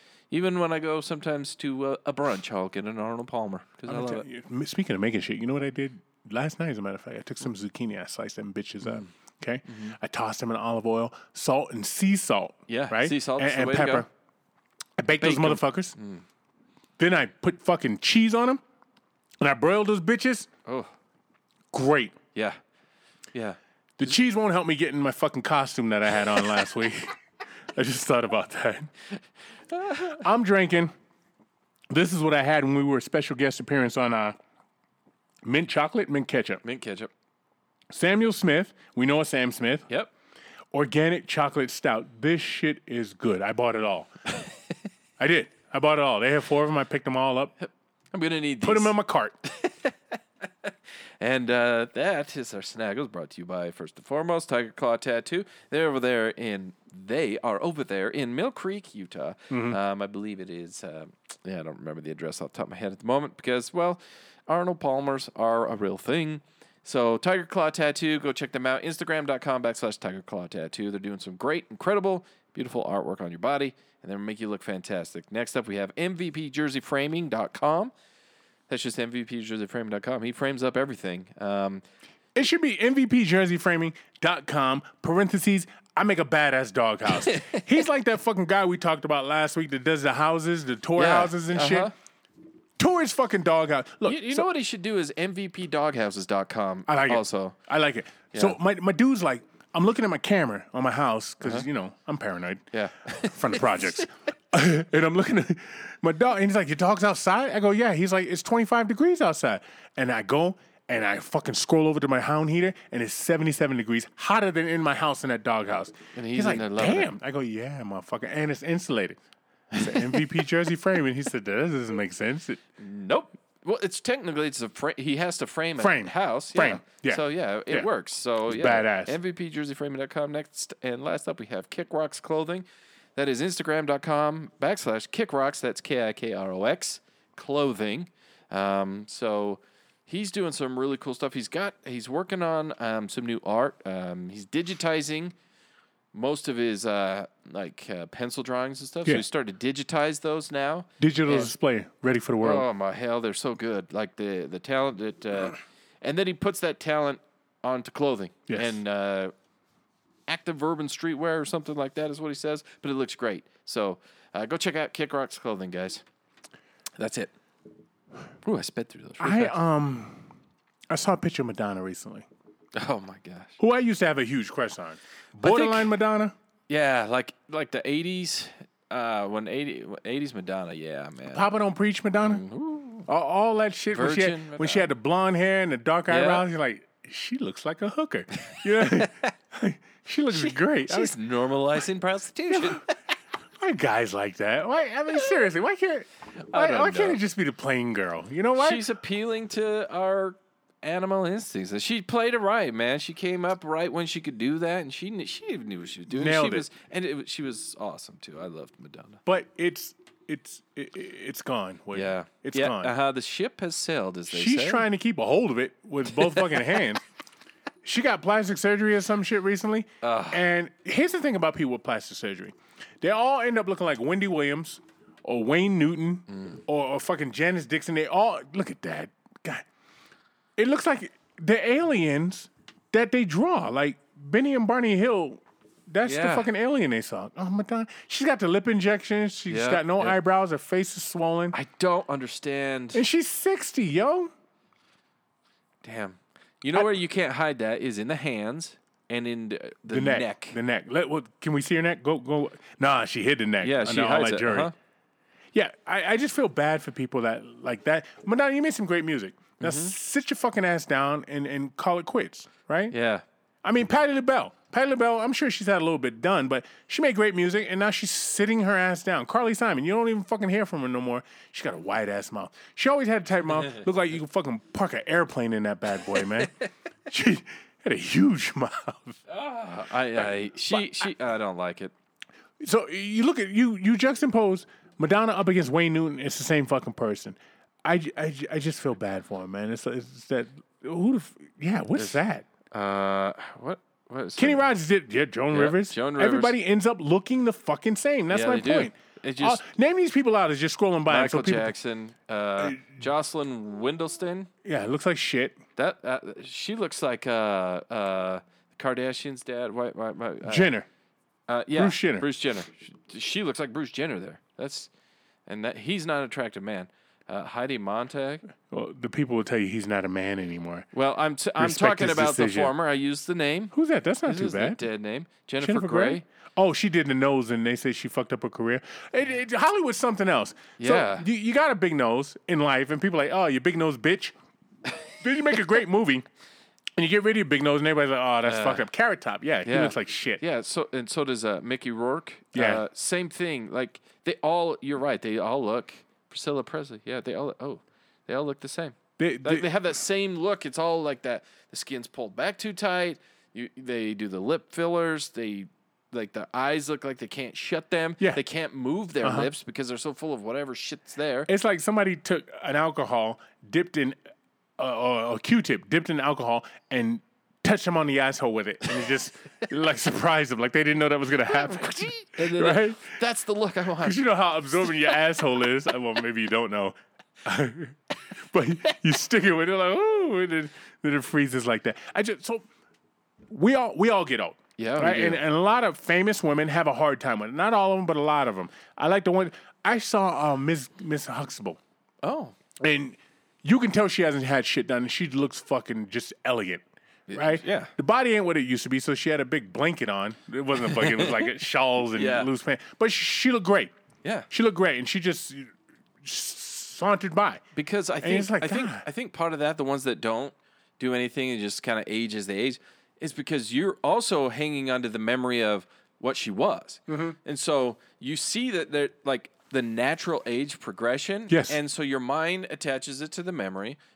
Even when I go sometimes to uh, a brunch, I'll get an Arnold Palmer because I love it. guy. Speaking of making shit, you know what I did last night? As a matter of fact, I took some zucchini, I sliced them bitches Mm. up. Okay, I tossed them in olive oil, salt, and sea salt. Mm-hmm. Yeah, right. sea salt's and, the and way to go. Mm. pepper. I baked those Bake 'em. motherfuckers. Then I put fucking cheese on them, and I broiled those bitches. Oh, Great. yeah, yeah. The cheese won't help me get in my fucking costume that I had on last week. I just thought about that. I'm drinking. This is what I had when we were a special guest appearance on uh, mint chocolate, mint ketchup. Mint ketchup. Samuel Smith, we know a Sam Smith, Yep. organic chocolate stout. This shit is good. I bought it all. I did. I bought it all. They had four of them. I picked them all up, I'm gonna need these. put them in my cart. And uh, that is our snaggles brought to you by first and foremost Tiger Claw Tattoo. They're over there in they are over there in Mill Creek, Utah. Um, I believe it is. Uh, yeah, I don't remember the address off the top of my head at the moment because well, Arnold Palmers are a real thing. So Tiger Claw Tattoo, go check them out. Instagram.com backslash Tiger Claw Tattoo. They're doing some great, incredible, beautiful artwork on your body, and they'll make you look fantastic. Next up, we have MVPJerseyFraming.com. That's just MVPJerseyFraming.com. He frames up everything. Um, It should be MVPJerseyFraming.com, parentheses, I make a badass dog house. He's like that fucking guy we talked about last week that does the houses, the tour Yeah, houses and uh-huh. shit. Tour his fucking dog house. Look, you you so- know what he should do is MVPDoghouses.com. I like also. it. I like it. So my, my dude's like, I'm looking at my camera on my house because, you know, I'm paranoid Uh-huh. Yeah. from the projects. and I'm looking at my dog, and he's like, Your dog's outside? I go, Yeah. He's like, It's 25 degrees outside. And I go and I fucking scroll over to my hound heater, and it's 77 degrees, hotter than in my house in that doghouse. And he's he's, in like, there loving it. damn. I go, yeah, motherfucker. And it's insulated. It's an MVP jersey frame. And he said, that doesn't make sense. It- Nope. Well, it's technically it's a fra- he has to frame a Frame. house. Frame. Yeah. So yeah, it Yeah. works. So yeah. badass. MVPjerseyframing.com next and last up we have Kick Rocks clothing. That is Instagram.com backslash Kick Rocks. That's K I K R O X clothing. Um, so he's doing some really cool stuff. He's got he's working on um, some new art. Um, he's digitizing most of his uh, like uh, pencil drawings and stuff. Yeah. So he started to digitize those now. Digital Yeah. display, ready for the world. Oh my hell, they're so good. Like the the talent that, uh, and then he puts that talent onto clothing Yes. and uh, active urban streetwear or something like that is what he says. But it looks great. So uh, go check out Kick Rock's clothing, guys. That's it. Ooh, I sped through those. really I fast. um, I saw a picture of Madonna recently, oh my gosh. who I used to have a huge crush on. Borderline Madonna, Yeah, like like the '80s. Uh, when 80, 80s Madonna, yeah, man. Papa Don't Preach Madonna, all, all that shit. When she, had, Mm, Virgin when she had the blonde hair and the dark eyebrows, you're like, she looks like a hooker. Yeah, she looks great. I She's was, normalizing prostitution. why guys like that? Why? I mean, seriously, why can't? Why, don't why can't know. it just be the plain girl? You know what? She's appealing to our animal instincts. And She played it right, man. She came up right when she could do that, and she kn- she even knew what she was doing. Nailed she it. was and it, was- she was awesome too. I loved Madonna. but it's it's it, it's gone. Wait, Yeah, it's yeah, gone. Uh-huh, the ship has sailed, as they She's say. trying to keep a hold of it with both fucking hands. She got plastic surgery or some shit recently. And here's the thing about people with plastic surgery they all end up looking like Wendy Williams or Wayne Newton Mm. or, or fucking Janice Dixon. They all look at that. God. It looks like the aliens that they draw, like Benny and Barney Hill. That's Yeah. the fucking alien they saw. Oh my god, she's got the lip injections. She's Yeah, got no yeah. eyebrows. Her face is swollen, I don't understand. and she's sixty, yo. Damn. You know where you can't hide that is in the hands and in the, the, the neck, neck. The neck. Let what? Can we see her neck? Go go. Nah, she hid the neck. Yeah, under she all hides that it. jury. uh-huh. Yeah, I, I just feel bad for people that like that. Madonna, you made some great music. Now Mm-hmm. sit your fucking ass down and and call it quits, right? Yeah. I mean, Patti LaBelle. Patti LaBelle, I'm sure she's had a little bit done, but she made great music, and now she's sitting her ass down. Carly Simon, you don't even fucking hear from her no more. She got a wide ass mouth. She always had a tight mouth. Looked like you could fucking park an airplane in that bad boy, man. she had a huge mouth. Uh, I, I she she I don't like it. So you look at you you juxtapose Madonna up against Wayne Newton. It's the same fucking person. I, j- I, j- I just feel bad for him, man. It's, it's that who the f- yeah. What's that? Uh, what what is Kenny Rogers did yeah. Joan Rivers. Joan Everybody ends up looking the fucking same. That's Yeah, my they do. point. It All- just- name these people out as just scrolling by. Michael so people, Jackson, uh, Jocelyn Windleston. Yeah, it looks like shit. That uh, she looks like uh uh Kardashian's dad. Why, why, why, uh, Jenner. uh, yeah, Bruce Jenner. Bruce Jenner. She, she looks like Bruce Jenner there. That's and that he's not an attractive man. Uh, Heidi Montag. Well, the people will tell you he's not a man anymore. Well, I'm t- I'm Respect talking his about decision. the former. I used the name. Who's that? That's not This too isn't a bad. dead name. Jennifer, Jennifer Grey. Grey. Oh, she did the nose, and they say she fucked up her career. It, it, Hollywood's something else. Yeah. So you, you got a big nose in life, and people are like, oh, you big nose bitch. Did you make a great movie? And you get rid of your big nose, and everybody's like, oh, that's fucked up. Carrot Top, yeah, he yeah. looks like shit. Yeah. So and so does uh, Mickey Rourke. Yeah. Uh, same thing. Like they all. You're right. They all look Priscilla Presley. Yeah. They all. Oh, they all look the same. They- Like they- they, have that same look. It's all like that. The skin's pulled back too tight. You, they do the lip fillers. They like the eyes look like they can't shut them. Yeah. Uh-huh. They can't move their lips because they're so full of whatever shit's there. It's like somebody took an alcohol, dipped in uh, or a Q-tip, dipped in alcohol, and touched him on the asshole with it, and it just like surprised them, like they didn't know that was gonna happen, And then right? That's the look I want. Because you know how absorbent your asshole is. Uh, Well, maybe you don't know. but you stick it with it like, oh, and then, then it freezes like that. I just so we all we all get old. Yeah, we Right? do. And, and a lot of famous women have a hard time with it. Not all of them, but a lot of them. I like the one I saw uh, Miss Miss Huxtable, Oh. and you can tell she hasn't had shit done. and She looks fucking just elegant. Right? yeah. The body ain't what it used to be, so she had a big blanket on. It wasn't a blanket, it was like shawls and Yeah. loose pants. But she looked great. Yeah. She looked great, and she just sauntered by. because I it's think like, I think God. I think part of that the ones that don't do anything and just kind of age as they age, it's because you're also hanging onto the memory of what she was. Mm-hmm. And so you see that they're like the natural age progression. Yes. And so your mind attaches it to the memory,